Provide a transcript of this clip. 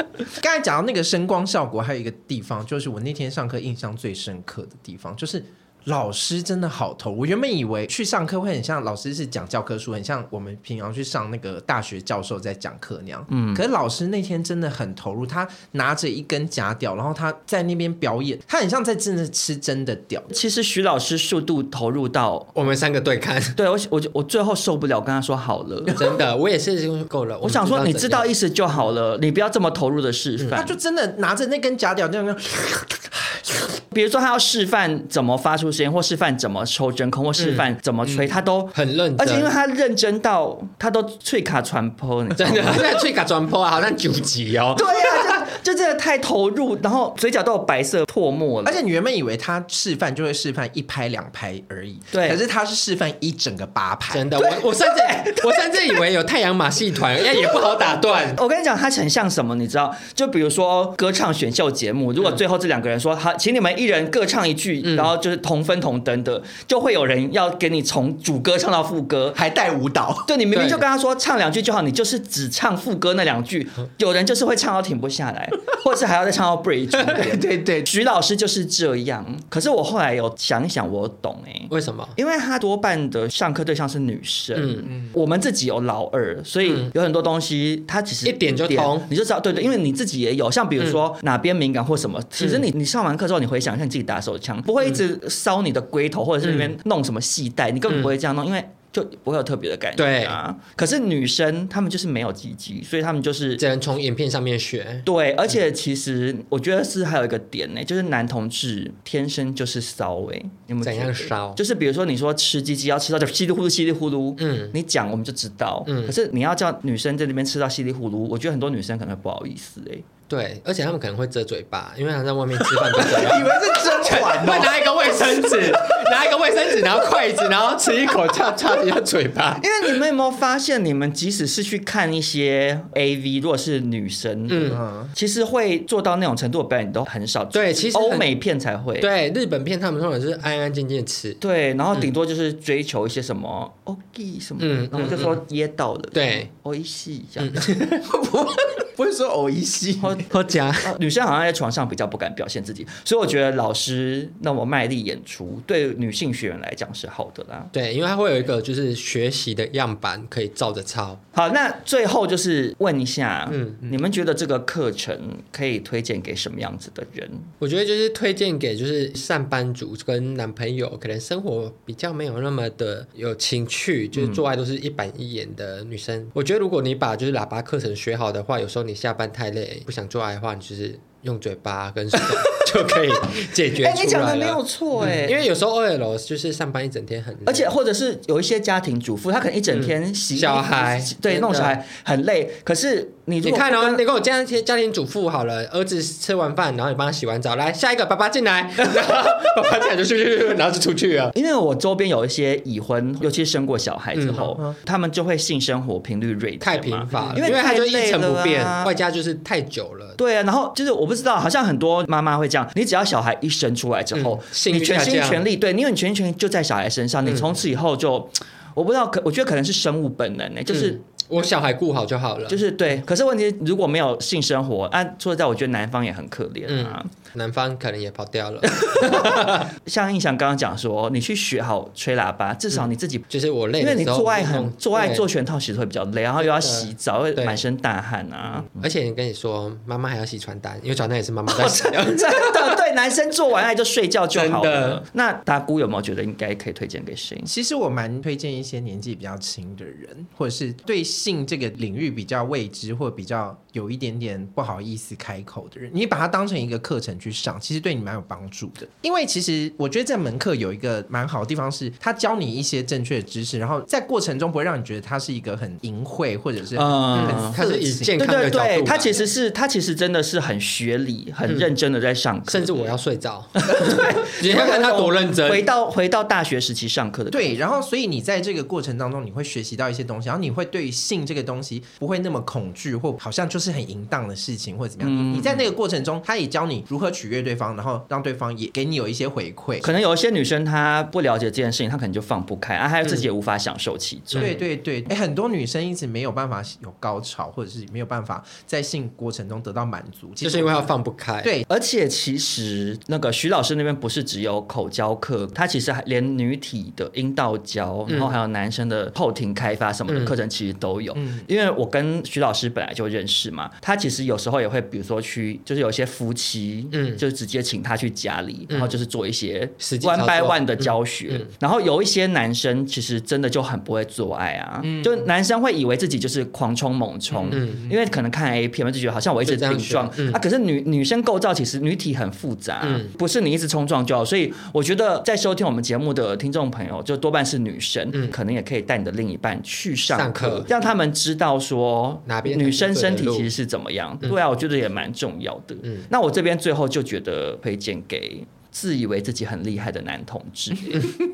刚才讲到那个声光效果，还有一个地方就是我那天上课印象最深刻的地方，就是老师真的好头。我原本以为去上课会很像老师是讲教科书，很像我们平常去上那个大学教授在讲课那样。嗯，可是老师那天真的很投入，他拿着一根假屌，然后他在那边表演，他很像在真的吃真的屌。其实徐老师速度投入到，我们三个对看， 对我我我最后受不了，跟他说好了。真的，我也是够了。我想说，们你知道怎意样嗯思就好了，你不要这么投入的示他范就。真的拿着那根假屌那样，比如说他要示范怎么发出声音，或示范怎么抽真空，或示范怎么嗯吹，他都很认真而且因为他认真到他都脆卡传播，你知 道真吗的，那最卡转播啊，好像九级哦。对呀、就就真的太投入，然后嘴角都有白色唾沫了，而且你原本以为他示范就会示范一拍两拍而已，对可是他是示范一整个八拍，真的，我我甚至我甚至以为有太阳马戏团，哎，也不好打断。我跟你讲，它很像什么，你知道？就比如说歌唱选秀节目，如果最后这两个人说好，请你们一人各唱一句，然后就是同分同登的，就会有人要给你从主歌唱到副歌。还带舞蹈。对你明明对就跟他说唱两句就好，你就是只唱副歌那两句，有人就是会唱到停不下 来，或者是还要再唱到 bridge 那边。对对，徐老师就是这样，可是我后来有想一想，我懂哎、为什么？因为他多半的上课对象是女生，嗯我们自己有老二，所以有很多东西他其实一点就通嗯你就知道，对对，因为你自己也有，像比如说哪边敏感或什么，其实你你上完课之后，你回想一下你自己打手枪，不会一直烧你的龟头，或者是那边弄什么系带，你根本不会嗯这样弄，因为。就不会有特别的感觉啊。可是女生她们就是没有鸡鸡，所以她们就是只能从影片上面学。对，而且其实我觉得是还有一个点呢、就是男同志天生就是骚味、你们怎样骚就是比如说你说吃鸡鸡要吃到就 稀里呼噜稀里呼噜，嗯嗯，你讲我们就知道，嗯，可是你要叫女生在那边吃到稀里呼噜，我觉得很多女生可能会不好意思哎、对，而且他们可能会遮嘴巴，因为他在外面吃饭都这以样。为是甄 嬛会哦。拿一个卫生纸， 拿一个卫生纸，然后筷子，然后吃一口，插插人家嘴巴。 因为你们有没有发现，你们即使是去看一些 A V，如果是女生，嗯，嗯，其实会做到那种程度的表演都很少，对其实很欧美片才会，对，日本片他们通常是安安静静地吃。对，然后顶多就是追求一些什么 OK 什么的，嗯然后就说噎到了，对， o i 系这样。不是说偶一系，或喝假呃女生好像在床上比较不敢表现自己，所以我觉得老师那么卖力演出，对女性学员来讲是好的啦。对，因为它会有一个就是学习的样板可以照着抄。好，那最后就是问一下，嗯嗯，你们觉得这个课程可以推荐给什么样子的人？我觉得就是推荐给就是上班族跟男朋友，可能生活比较没有那么的有情趣，就是做爱都是一板一眼的女生。我觉得如果你把就是喇叭课程学好的话，有时候你下班太累不想做爱的话，你就是用嘴巴跟手就可以解决哎、你出讲来的没有了。嗯错、哎、因为有时候 OL 就是上班一整天很累，而且或者是有一些家庭主妇，她可能一整天洗衣嗯服、小孩对，真的弄小孩很累，可是你如你果看不哦，跟你跟我家庭家庭主妇好了，儿子吃完饭，然后你帮他洗完澡，来下一个爸爸进来，然后爸爸进来就去去去，然后就出去了。因为我周边有一些已婚，尤其是生过小孩之后，他们就会性生活频率锐减嗯太嘛频繁了，因因为为他太就累一成不变了啊，外加就是太久了。对啊，然后就是我不知道，好像很多妈妈会这样，你只要小孩一生出来之后，嗯性你欲全心下降嗯全力，对，因为你全心全力就在小孩身上，你从此以后就，我不知道，可我觉得可能是生物本能呢、欸就是。嗯我小孩顾好就好了，就是对，可是问题是如果没有性生活，啊，说实在，我觉得男方也很可怜啊。男方可能也跑掉了。 像印象刚刚讲说，你去学好吹喇叭，至少你自己就是我嗯累因的时为候，你做爱我就很弄做爱对做全套，其实会比较累，然后又要洗澡，会对满身大汗啊。 而且你跟你说，妈妈还要洗传单，因为传单也是妈妈在 洗。 真的，对男生做完爱就睡觉就好真了的。那达姑有没有觉得应该可以推荐给谁？其实我蛮推荐一些年纪比较轻的人，或者是对性这个领域比较未知，或比较有一点点不好意思开口的人，你把它当成一个课程去上，其实对你蛮有帮助的。因为其实我觉得这门课有一个蛮好的地方是，它教你一些正确的知识，然后在过程中不会让你觉得它是一个很淫秽或者是嗯很它是以健对康的对角度对，嘛，他其实是他其实真的是很学理、很认真的在上课，甚至我要睡 着。你要看他多认回真，到回到大学时期上课的感觉。对，然后所以你在这个过程当中，你会学习到一些东西，然后你会对于性这个东西不会那么恐惧，或好像就是很淫荡的事情，或者怎么样。你你在那个过程中，他也教你如何取悦对方，然后让对方也给你有一些回馈。可能有一些女生她不了解这件事情，她可能就放不开啊，她自己也无法享受其中。对对对，哎，很多女生一直没有办法有高潮，或者是没有办法在性过程中得到满足，其就实是因为他放不开。对而且其实那个徐老师那边不是只有口交课，他嗯其实还连女体的阴道教，然后还有男生的后庭开发什么的课程，其实都都有。嗯因为我跟徐老师本来就认识嘛，他其实有时候也会，比如说去，就是有些夫妻，嗯嗯，就直接请他去家里，然后就是做一些实际 one 操 by 作嗯 one 的教学。然后有一些男生其实真的就很不会做爱啊，就男生会以为自己就是狂冲猛冲，嗯因为可能看 A 片嘛，就觉得好像我一直就这样顶撞学嗯啊。可是女女生构造其实女体很复杂，嗯不是你一直冲撞就好。所以我觉得在收听我们节目的听众朋友，就多半是女生，嗯可能也可以带你的另一半去上上课让他们知道说哪边才是女生身体对的路其实是怎么样。对啊，我觉得也蛮重要的。嗯那我这边最后就觉得推荐给。自以为自己很厉害的男同志，